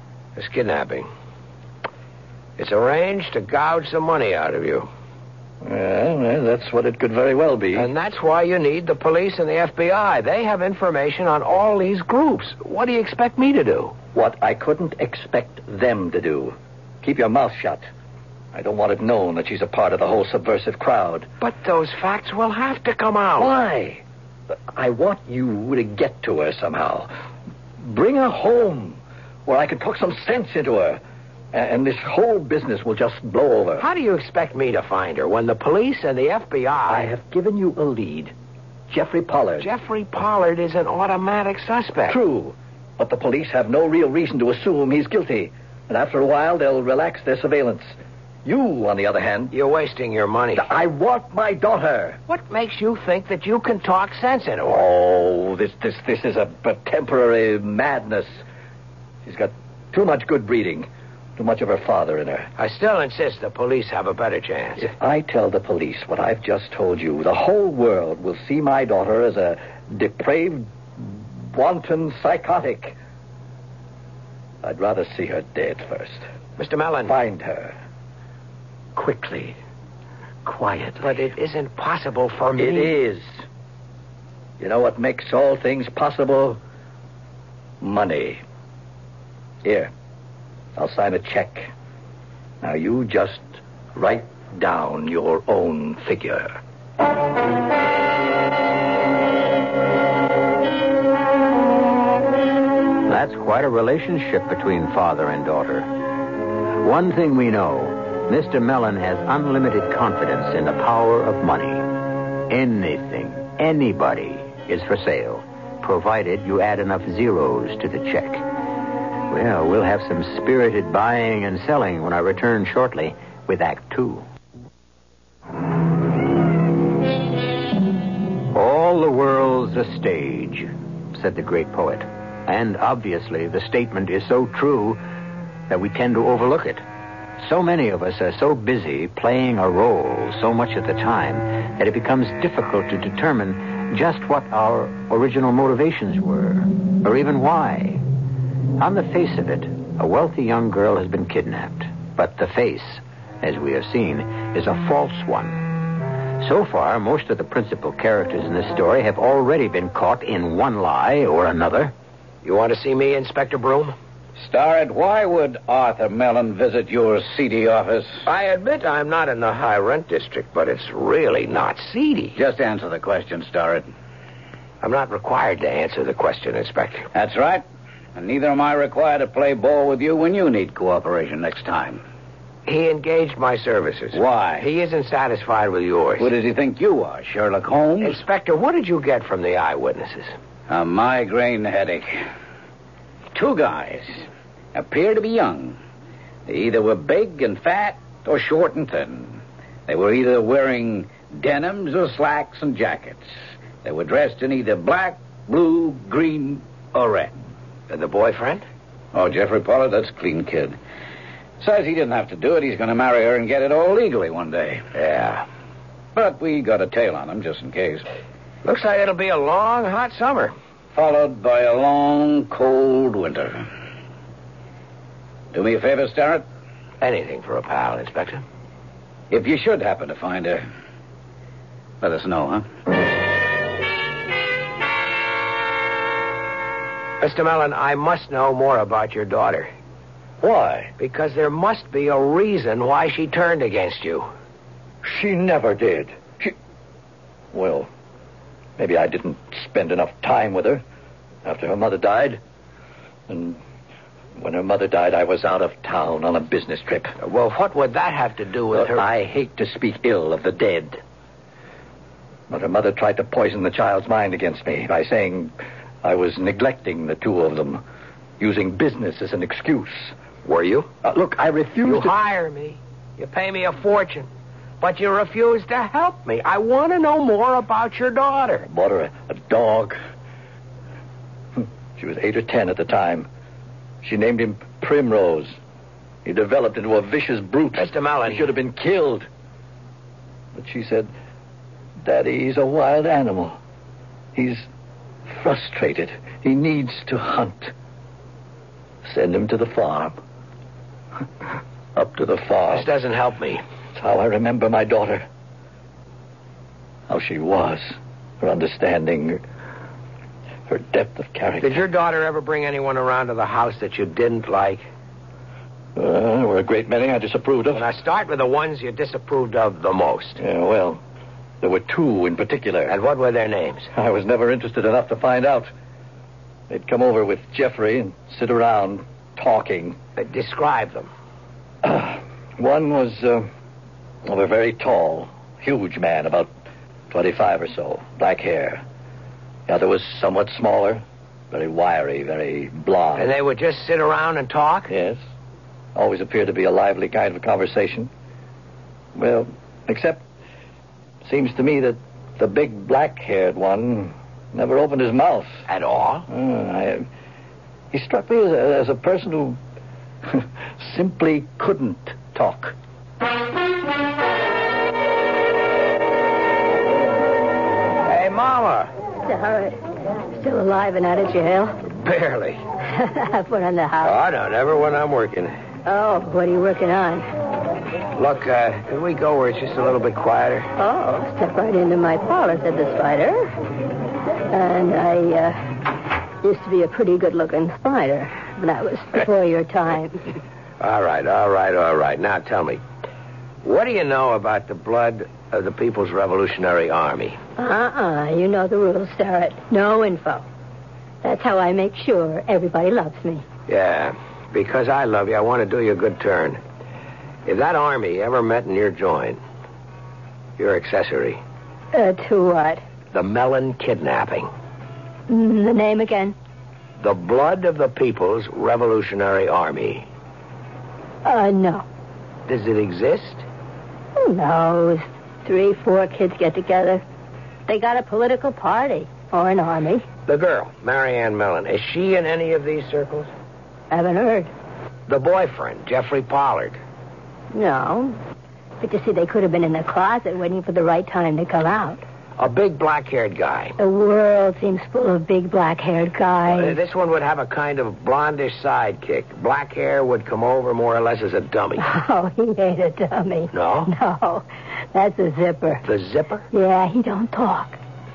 It's kidnapping. It's arranged to gouge some money out of you. Well, well, that's what it could very well be. And that's why you need the police and the FBI. They have information on all these groups. What do you expect me to do? what I couldn't expect them to do. Keep your mouth shut. I don't want it known that she's a part of the whole subversive crowd. But those facts will have to come out. Why? I want you to get to her somehow. Bring her home, where I can talk some sense into her. A- And this whole business will just blow over. How do you expect me to find her when the police and the FBI? I have given you a lead. Jeffrey Pollard. Jeffrey Pollard is an automatic suspect. True. But the police have no real reason to assume he's guilty. And after a while, they'll relax their surveillance. You, on the other hand, You're wasting your money. I want my daughter. What makes you think that you can talk sense into her? Oh, this this this is a, a temporary madness. She's got too much good breeding, too much of her father in her. I still insist the police have a better chance. If I tell the police what I've just told you, the whole world will see my daughter as a depraved, wanton psychotic. I'd rather see her dead first. Mr. Mellon. Find her. Quickly. Quietly. But it isn't possible for me. It is. You know what makes all things possible? Money. Here, I'll sign a check. Now you just write down your own figure. That's quite a relationship between father and daughter. One thing we know Mr. Mellon has unlimited confidence in the power of money. Anything, anybody is for sale, provided you add enough zeros to the check. Well, we'll have some spirited buying and selling when I return shortly with Act Two. All the world's a stage, said the great poet. And obviously, the statement is so true that we tend to overlook it. So many of us are so busy playing a role so much at the time that it becomes difficult to determine just what our original motivations were, or even why. On the face of it, a wealthy young girl has been kidnapped. But the face, as we have seen, is a false one. So far, most of the principal characters in this story have already been caught in one lie or another. You want to see me, Inspector Broom? Star it, why would Arthur Mellon visit your seedy office? I admit I'm not in the high rent district, but it's really not seedy. Just answer the question, Starrett. I'm not required to answer the question, Inspector. That's right. And neither am I required to play ball with you when you need cooperation next time. He engaged my services. Why? He isn't satisfied with yours. Who does he think you are, Sherlock Holmes? Inspector, what did you get from the eyewitnesses? A migraine headache. Two guys. appear to be young. They either were big and fat or short and thin. They were either wearing denims or slacks and jackets. They were dressed in either black, blue, green, or red. And the boyfriend? Oh, Jeffrey Pollard, that's a clean kid. Says he didn't have to do it. He's going to marry her and get it all legally one day. Yeah. But we got a tail on him just in case. Looks like it'll be a long, hot summer. Followed by a long, cold winter. Do me a favor, Starrett. Anything for a pal, Inspector. If you should happen to find her, let us know, huh? Mr. Mellon, I must know more about your daughter. Why? Because there must be a reason why she turned against you. She never did. She. Well, maybe I didn't spend enough time with her after her mother died. And when her mother died, I was out of town on a business trip. Well, what would that have to do with But her? I hate to speak ill of the dead. But her mother tried to poison the child's mind against me by saying I was neglecting the two of them, using business as an excuse. Were you? Uh, look, I refuse You to. hire me. You pay me a fortune. But you refuse to help me. I want to know more about your daughter. bought her a, a dog. She was eight or ten at the time. She named him Primrose. He developed into a vicious brute. Mr. Mallon. He should have been killed. But she said, Daddy, he's a wild animal. He's frustrated. He needs to hunt. Send him to the farm. Up to the farm. This doesn't help me. That's how I remember my daughter. How she was, her understanding, her depth of character. Did your daughter ever bring anyone around to the house that you didn't like? Uh, there were a great many I disapproved of. And I start with the ones you disapproved of the most. Yeah, well, there were two in particular. And what were their names? I was never interested enough to find out. They'd come over with Jeffrey and sit around talking. Uh, Describe them. One was uh, of a very tall, huge man, about 25 or so, black hair. The other was somewhat smaller, very wiry, very blond. And they would just sit around and talk? Yes. Always appeared to be a lively kind of conversation. Well, except seems to me that the big black-haired one never opened his mouth. At all? Uh, I, he struck me as a, as a person who simply couldn't talk. Hey, Mama. Sorry. Still alive and out of jail? Barely. I put on the Oh, house. I don't ever when I'm working. Uh. Oh, what are you working on? Look, uh, can we go where it's just a little bit quieter? Oh, step right into my parlor, said the spider. And I uh, used to be a pretty good looking spider, but that was before your time. All right, all right, all right. Now tell me, what do you know about the blood of the People's Revolutionary Army? Uh uh you know the rules, Starrett. No info. That's how I make sure everybody loves me. Yeah, because I love you, I want to do you a good turn. If that army ever met in your joint, your accessory, Uh, to what? the Mellon kidnapping, Mm, the name again? the blood of the People's Revolutionary Army, Uh, no. does it exist? Who knows? Three, four kids get together. They got a political party or an army. The girl, Marianne Mellon, is she in any of these circles? Haven't heard. The boyfriend, Jeffrey Pollard. No. But you see, they could have been in the closet waiting for the right time to come out. A big black haired guy. The world seems full of big black haired Uh, guys. this one would have a kind of blondish sidekick. Black hair would come over more or less as a dummy. Oh, he ain't a dummy. No? No. That's a zipper. The zipper? Yeah, he don't talk.